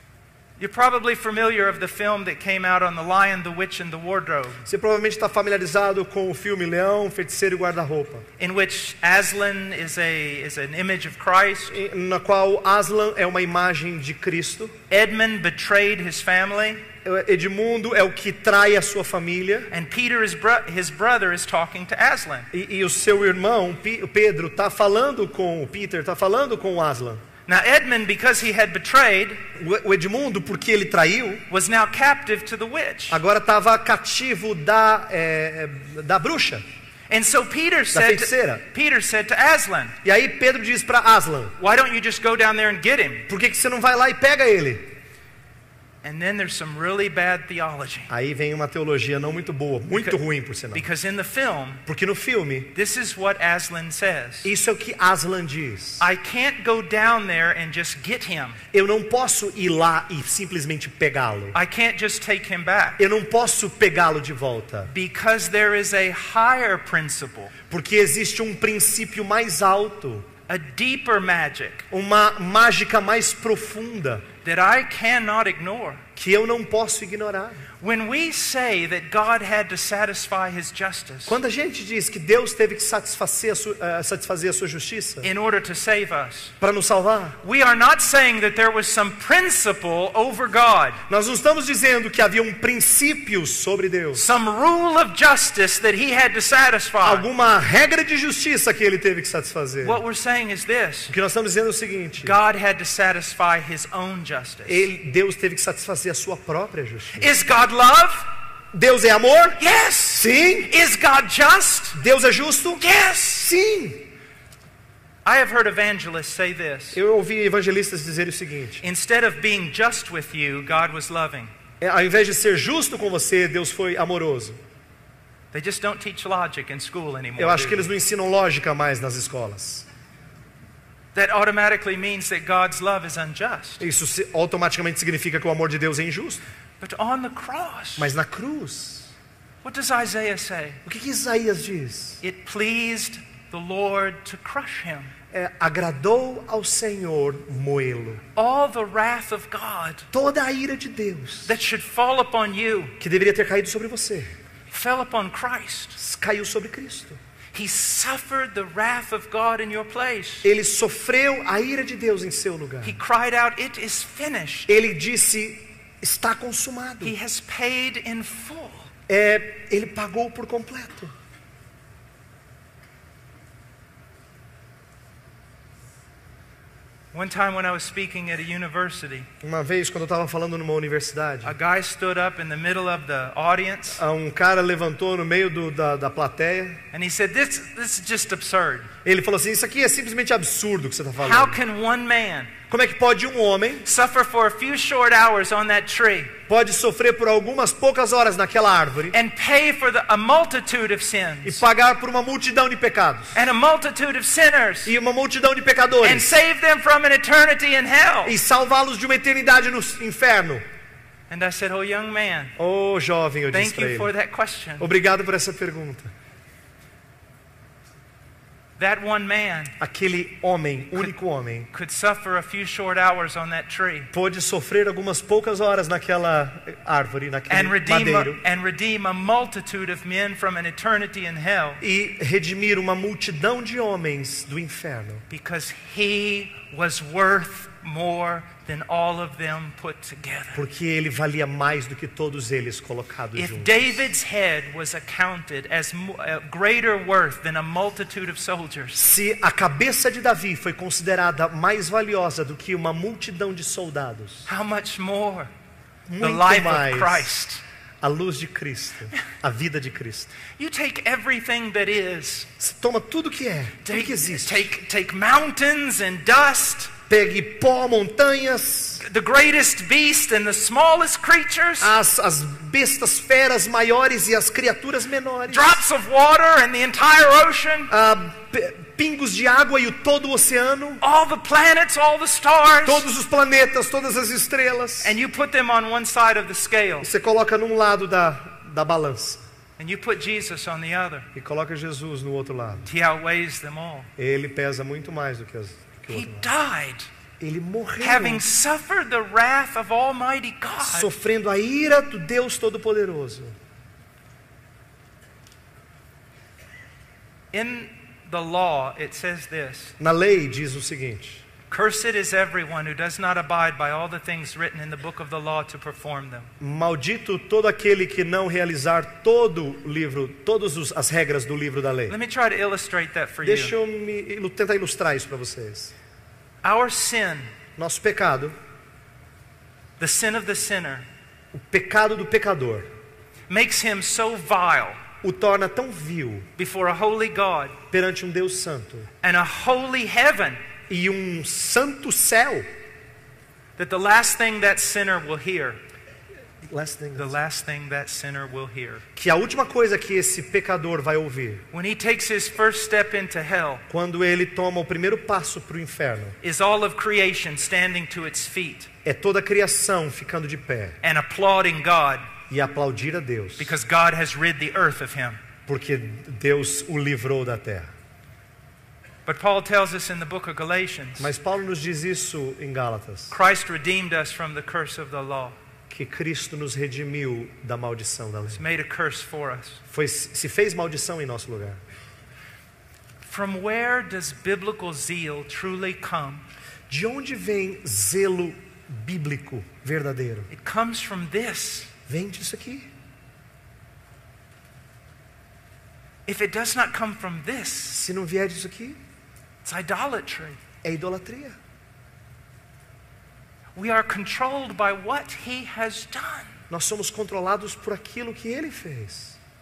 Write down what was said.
You're probably familiar of the film that came out on the Lion, the Witch, and the Wardrobe, Você provavelmente está familiarizado com o filme Leão, Feiticeiro e Guarda-Roupa, in which Aslan is a is an image of Christ. na qual Aslan é uma imagem de Cristo, Edmund betrayed his family, Edmundo é o que trai a sua família, and Peter, his, bro- his brother, is talking to Aslan. e, e o seu irmão, Pedro, está falando com o Peter, está falando com o Aslan. Now, Edmund, because he had betrayed, O Edmundo, porque ele traiu, was now captive to the witch. agora estava cativo da, é, é, da bruxa. And so Peter said, to, Peter said to Aslan, E aí Pedro diz para Aslan: Why don't you just go down there and get him? Por que, que você não vai lá e pega ele? And then there's some really bad theology. Aí vem uma teologia não muito boa, muito ruim por sinal. Because in the film, Porque no filme, this is what Aslan says isso é o que Aslan diz. I can't go down there and just get him, Eu não posso ir lá e simplesmente pegá-lo. I can't just take him back. Eu não posso pegá-lo de volta. Because there is a higher principle, Porque existe um princípio mais alto, a deeper magic uma mágica mais profunda, that I cannot ignore. Que eu não posso ignorar. When we say that God had to satisfy his justice Quando a gente diz que Deus teve que satisfazer a sua, eh, satisfazer a sua justiça in order to save us, para nos salvar, we are not saying that there was some principle over God, nós não estamos dizendo que havia um princípio sobre Deus, some rule of justice that he had to satisfy. alguma regra de justiça que ele teve que satisfazer. What we're saying is this O que nós estamos dizendo é o seguinte: God had to satisfy his own justice. ele, Deus teve que satisfazer a sua própria justiça. Is God love? Deus é amor? Yes. Sim. Is God just? Deus é justo? Yes. Sim. I have heard evangelists say this. Eu ouvi evangelistas dizerem o seguinte: Instead of being just with you, God was loving. é, ao invés de ser justo com você, Deus foi amoroso. They just don't teach logic in school anymore. Eu acho que eles não ensinam lógica mais nas escolas. That automatically means that God's love is unjust. Isso automaticamente significa que o amor de Deus é injusto. But on the cross, Mas na cruz, what does Isaiah say? o que, que Isaías diz? It pleased the Lord to crush him. É, agradou ao Senhor moê-lo. All the wrath of God Toda a ira de Deus that should fall upon you que deveria ter caído sobre você, fell upon Christ. caiu sobre Cristo. He suffered the wrath of God in your place. Ele sofreu a ira de Deus em seu lugar. He cried out, It is finished. Ele disse: está consumado. He has paid in full. É, ele pagou por completo. One time when I was speaking at a university, Uma vez, quando eu estava falando numa universidade, a guy stood up in the middle of the audience um cara levantou no meio do- da, da plateia. and he said, This, this is just absurd. Ele falou assim: Isso aqui é simplesmente absurdo o que você está falando. How can one man Como é que pode um homem suffer for a few short hours on that tree pode sofrer por algumas poucas horas naquela árvore and pay for the, a multitude of e sins pagar por uma multidão de pecados and a multitude of sinners e uma multidão de and pecadores save them from an eternity in hell? e salvá-los de uma eternidade no inferno? And I said, Oh, young man, Ô jovem, eu disse thank para you for ele. that question. Obrigado por essa pergunta. That one man Aquele homem, único homem, could suffer a few short hours on that tree pôde sofrer algumas poucas horas naquela árvore, naquele and redeem, madeiro, a, and redeem a multitude of men from an eternity in hell e redimir uma multidão de homens do inferno, because he was worth more than all of them put together. porque ele valia mais do que todos eles colocados If juntos. David's head was accounted as uh, greater worth than a multitude of soldiers, Se a cabeça de Davi foi considerada mais valiosa do que uma multidão de soldados, how much more the life mais of Christ? a luz de Cristo, a vida de Cristo. You take everything that is, Você toma tudo que é, tudo take, que existe. take, take mountains and dust, Pegue pó, montanhas, the greatest beast and the smallest creatures, as, as bestas feras maiores e as criaturas menores, drops of water and the entire ocean, pe- pingos de água e o todo o oceano, all the planets, all the stars, todos os planetas, todas as estrelas. and you put them on one side of the scale, Você coloca num lado da, da balança and you put Jesus on the other. e coloca Jesus no outro lado. He outweighs them all. Ele pesa muito mais do que, as, He died, Ele morreu having suffered the wrath of Almighty God. sofrendo a ira do Deus Todo-Poderoso. In the law, it says this Na lei diz o seguinte: Cursed is everyone who does not abide by all the things written in the book of the law to perform them. Maldito todo aquele que não realizar todo o livro, todas os- as regras do livro da lei. Let me try to illustrate that for Deixa you. eu me, ilu- tentar ilustrar isso para vocês. Our sin, Nosso pecado, the sin of the sinner, o pecado do pecador, makes him so vile o torna tão vil before a holy God perante um Deus santo and a holy heaven e um santo céu. that the last thing that sinner will hear, Last thing, the last thing that sinner will hear, que a última coisa que esse pecador vai ouvir when he takes his first step into hell, quando ele toma o primeiro passo para o inferno is all of creation standing to its feet é toda a criação ficando de pé and applauding God e aplaudir a Deus, because God has rid the earth of him. porque Deus o livrou da terra. But Paul tells us in the book of Galatians Mas Paulo nos diz isso em Gálatas, Christ redeemed us from the curse of the law. que Cristo nos redimiu da maldição da lei. He's made a curse for us. Foi, se fez maldição em nosso lugar. From where does biblical zeal truly come? De onde vem zelo bíblico verdadeiro? It comes from this. Vem disso aqui. If it does not come from this, Se não vier disso aqui, it's idolatry. é idolatria. We are controlled by what he has done. Nós somos controlados por aquilo que ele fez.